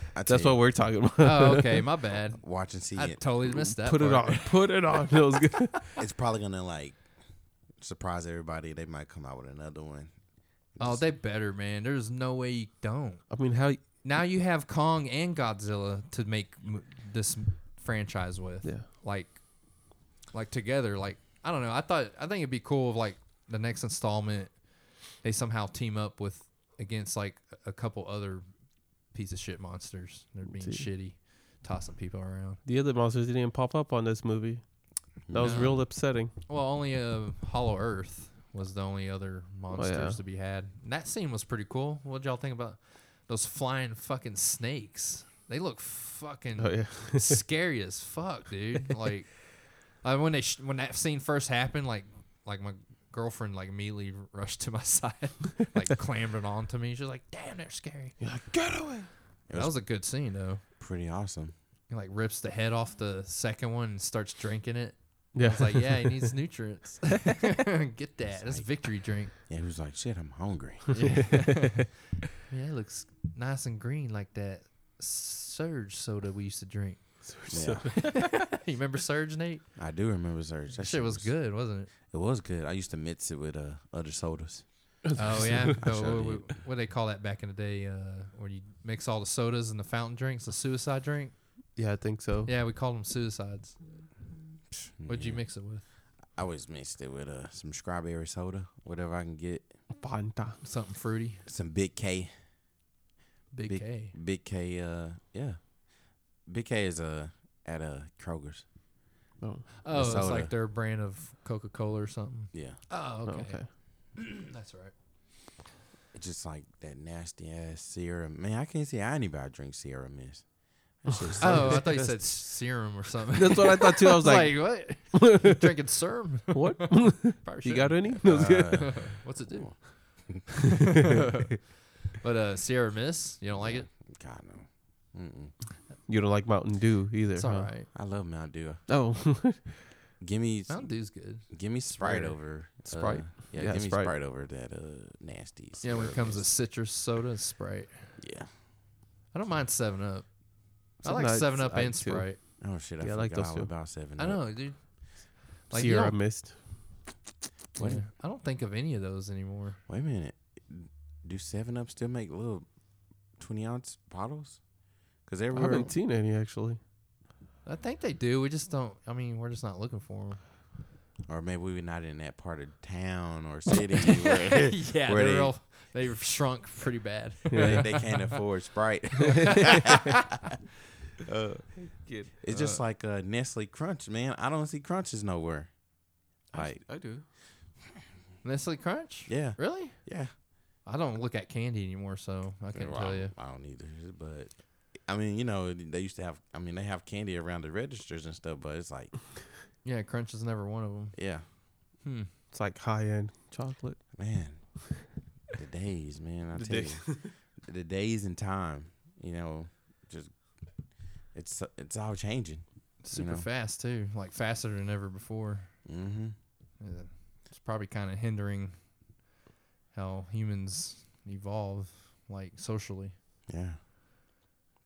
That's what we're talking about. Oh, okay. My bad. Watch and see I it. totally missed that. Put it on. Put it on. It was good. It's probably gonna like surprise everybody. They might come out with another one. Oh, Just- they better, man. There's no way you don't. I mean, how? Now you have Kong and Godzilla to make m- this franchise with. Yeah. Like, like together. Like I don't know. I thought I think it'd be cool if like the next installment they somehow team up with against like a couple other piece of shit monsters. They're being See. shitty tossing people around. The other monsters didn't even pop up on this movie. That was real upsetting. Well, only uh, Hollow Earth was the only other monsters yeah. to be had. And that scene was pretty cool. What y'all think about those flying fucking snakes? They look fucking Oh yeah. scary as fuck, dude. Like, uh, when they sh- when that scene first happened, like like my girlfriend like immediately rushed to my side, like clambered onto me. She was like, "Damn, they're scary." You're like, get away. That was a good scene though. pretty awesome. He like rips the head off the second one and starts drinking it. Yeah. It's like, yeah, he needs nutrients. Get that. That's victory drink. Yeah, he was like, "Shit, I'm hungry." Yeah. yeah, it looks nice and green like that Surge soda we used to drink. Yeah, you remember Surge, Nate? I do remember Surge. That shit was good, wasn't it? It was good. I used to mix it with uh, other sodas. Oh yeah. I Oh, sure what, did. what they call that back in the day? Uh, where you mix all the sodas and the fountain drinks, the suicide drink. Yeah, I think so. Yeah, we called them suicides. What'd you Yeah. mix it with? I always mixed it with uh, some strawberry soda, whatever I can get. Fanta. Something fruity. Some Big K. Big, Big- K. Big K. Uh, yeah. Big K is uh, at a Kroger's. Oh, Oh, it's soda. like their brand of Coca Cola or something. Yeah. Oh, oh, okay. okay. That's right. It's just like that nasty ass serum. Man, I can't see how anybody drink Sierra Mist. That shit's so Oh, I thought you said serum or something. That's what I thought too. I was like, what? Drinking serum? what? You got any? No, it's good. Uh, What's it do? But uh, Sierra Mist, you don't like it? God no. Mm-mm. you don't like Mountain Dew either. It's huh? all right. I love Mountain Dew. Oh, Give me, Mountain Dew's good. give me Sprite Sprite. over uh, Sprite? yeah, Yeah, give me Sprite. Sprite over that uh, nasty. Yeah, when it Sierra comes to Mist. citrus soda, it's Sprite. yeah. I don't mind Seven Up. I like Up, Seven Up I and do too. Sprite. Oh shit! I Yeah, I like forgot those all too. about Seven Up. I Up. know, dude. Like, you Sierra don't- Mist. Wait, Yeah, I don't think of any of those anymore. wait a minute. Do Seven Up still make little twenty ounce bottles? Because I haven't seen any actually. I think they do. We just don't. I mean, we're just not looking for them. or maybe we were not in that part of town or city where, yeah, where they're they- real. They shrunk pretty bad. where they, they can't afford Sprite. Uh, It's just like uh, Nestle Crunch, man. I don't see crunches nowhere. Like, I do. Nestle Crunch? yeah, Really? yeah. I don't look at candy anymore, so I can't Well, tell you. I don't either, but I mean, you know, they used to have. I mean, they have candy around the registers and stuff, but it's like, Yeah, Crunch is never one of them. yeah, Hmm. It's like high end chocolate. man, the days, man. I The tell day- you, the days and time. You know, just it's it's all changing. Super know. fast too, like faster than ever before. Mm-hmm. Uh, It's probably kind of hindering how humans evolve, like socially. Yeah.